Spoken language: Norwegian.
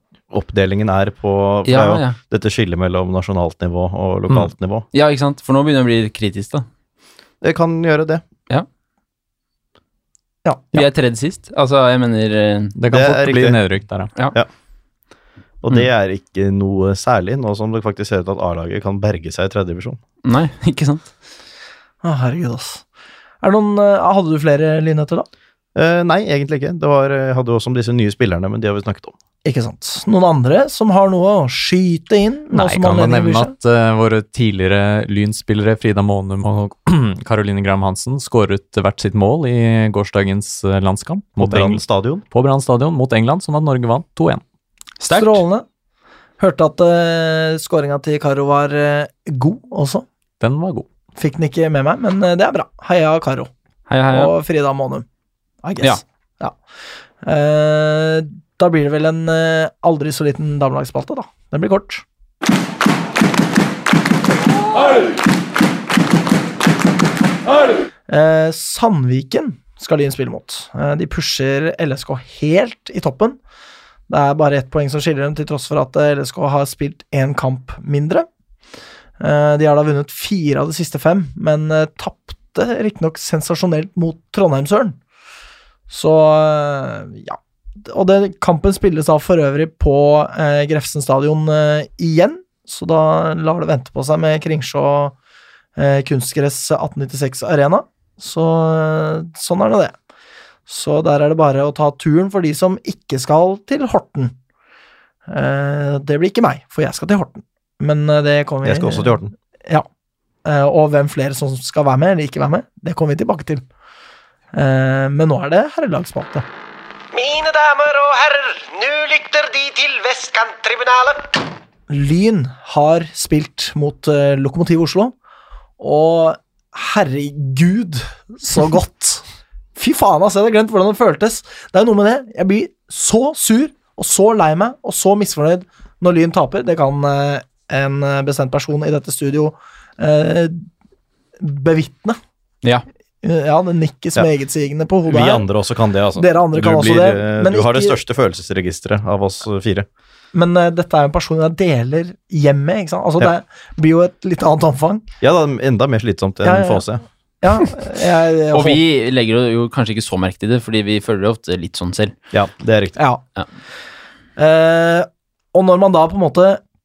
oppdelingen er på for det Ja, er Mm. jo ja. dette skillet mellom nasjonalt nivå og lokalt nivå. ja, ikke sant? For nå begynner det å bli kritisk, da. Det kan gjøre det. Vi er tredje sist. Altså, jeg mener eh, Det kan Det er fort bli riktig. nedrykk der, ja. Og det Mm. er ikke noe særlig, nå som det faktisk ser ut til at A-laget kan berge seg i tredje divisjon. Nei, ikke sant? Å, herregud, ass. Er det noen, eh, hadde du flere lyn etter, da? Eh, nei, egentlig ikke. Det var, jeg hadde jo også om disse nye spillerne, men de har vi snakket om. Ikke sant. Noen andre som har noe å skyte inn? noe Nei, som kan har man mening i nevne seg? at eh, våre tidligere Lyn-spillere Frida Månum og Caroline Graham Hansen skåret hvert sitt mål i gårsdagens eh, landskamp mot Mot Brann England, stadion. på Brann stadion mot England, sånn at Norge vant 2-1. Sterkt. Strålende. Hørte at uh, skåringa til Karo var eh, god også. Den var god. Fikk den ikke med meg, men eh, det er bra. Heia Karo. Heia, heia. Og Frida Månum. I guess. Ja. Eh, da blir det vel en eh, aldri så liten damelagsspalte, da. Den blir kort. Eh, Sandviken skal Lyn spille mot. Eh, de pusher LSK helt i toppen. Det er bare ett poeng som skiller dem, til tross for at eh, LSK har spilt én kamp mindre. Eh, De har da vunnet fire av de siste fem, men eh, tapte riktignok sensasjonelt mot Trondheimsøren. Så eh, ja. Og det, kampen spilles da for øvrig på eh, Grefsen stadion eh, igjen, så da lar det vente på seg med Kringsjå eh, kunstgress 1896 Arena. Så eh, sånn er nå det. Så der er det bare å ta turen for de som ikke skal til Horten. Eh, det blir ikke meg, for jeg skal til Horten. Men eh, det kommer Jeg skal også til Horten. ja. Eh, og hvem flere som skal være med eller ikke være med, det kommer vi tilbake til. Eh, men nå er det herrelagsspalte. Mine damer og herrer, nå lytter De til Vestkanttribunalet. Lyn har spilt mot eh, Lokomotiv Oslo, og herregud, så godt! Fy faen, ass, jeg hadde glemt hvordan det føltes. Det er jo noe med det. Jeg blir så sur og så lei meg og så misfornøyd når Lyn taper. Det kan eh, en eh, bestemt person i dette studio eh, bevitne. Ja. Eh, Ja, det nikkes Ja. megetsigende på hodet. Vi her. andre også kan det, altså. Dere andre kan du også blir, det, eh, men du har det ikke- største følelsesregisteret av oss fire. Men eh, dette er jo en person jeg deler hjem med. ikke sant? Altså, Ja. Det blir jo et litt annet omfang. Ja, da, enda mer slitsomt enn Ja, ja, ja. Fåse. Ja, jeg, jeg, Og vi legger jo kanskje ikke så merke til det, fordi vi føler det ofte litt sånn selv. Ja, det er riktig. Ja. Ja. Eh, og når man da på en måte